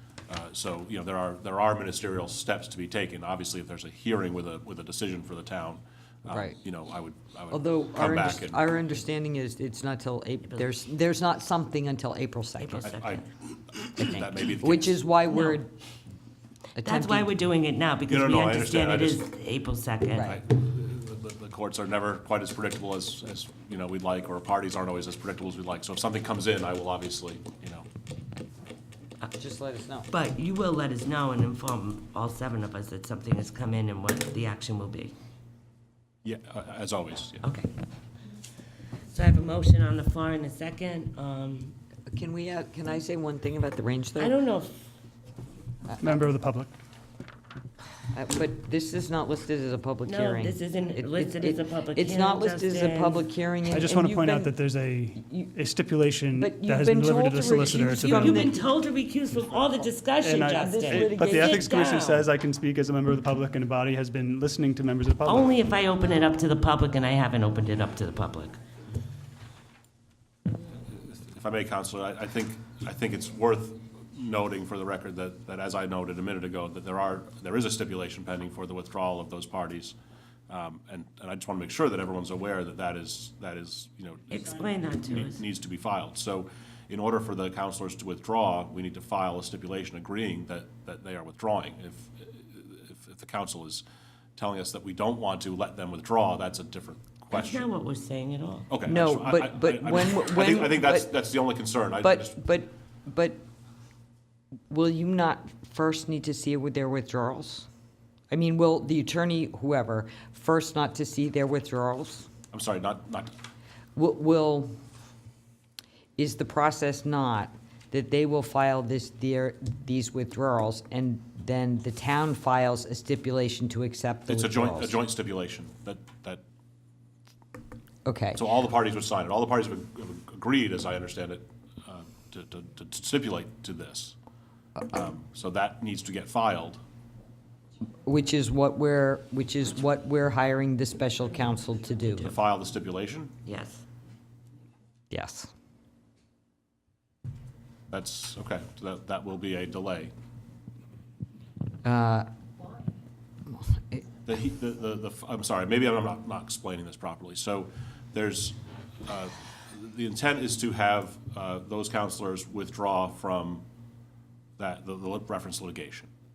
Uh, So, you know, there are, there are ministerial steps to be taken. Obviously, if there's a hearing with a, with a decision for the town, um, Right. you know, I would, I would Although come our, back unders- and, our understanding is it's not till, Ap- there's, there's not something until April April 2nd, I, 2nd. that may be the case. which is why we're No. That's why attempting, we're doing it now, because no, we no, I understand understand. it I is April 2nd. Right. I- The the- the courts are never quite as predictable as, as, you know, we'd like, or parties aren't always as predictable as we'd like. So if something comes in, I will obviously, you know, just let us know. But you will let us know and inform all seven of us that something has come in and what the action will be. yeah, uh, as always, yeah. Okay. So I have a motion on the floor and a second. Um, Can we, uh, can I say one thing about the range though? I don't know, if- Member of the public. Uh, But this is not listed as a public No, hearing. this isn't It- it- listed as a it- public It's not hearing, listed as a Justin. public hearing. I and- just and want to you've point out been- that there's a, you- a stipulation But you've that has been been delivered to told to the solicitor recuse to your you've them. been told to recuse from all the discussion, And I- Justin. litigation- But the Sit Ethics Commission down. says I can speak as a member of the public, and the body has been listening to members of the public. Only if I open it up to the public, and I haven't opened it up to the public. If I may, Counselor, I, I think, I think it's worth noting for the record that, that as I noted a minute ago, that there are, there is a stipulation pending for the withdrawal of those parties. Um, And, and I just want to make sure that everyone's aware that that is, that is, you know, Explain that to ne- us. needs to be filed. So in order for the counselors to withdraw, we need to file a stipulation agreeing that, that they are withdrawing. If, if, if the council is telling us that we don't want to let them withdraw, that's a different That's not question. what we're saying at all. Okay. I No, just- I- but- I- but I- I- when- I think- when- I think that's, but- that's the only concern. I just- But, but, but will you not first need to see with their withdrawals? I mean, will the attorney, whoever, first not to see their withdrawals? I'm sorry, not, not, Will- Will, is the process not that they will file this, their, these withdrawals, and then the town files a stipulation to accept the it's a joint, a withdrawals? joint stipulation that, that, Okay, so all the parties would sign it. All the parties have ag- agreed, as I understand it, uh, to, to to stipulate to this. Um, So that needs to get filed. which is what we're, which is what we're hiring the special counsel to do, To file the stipulation, Yes. yes. that's, okay, so that, that will be a delay. The, he- the, the, the f- I'm sorry, maybe I'm not, not explaining this properly. So there's, uh, the intent is to have uh, those counselors withdraw from that, the the reference litigation.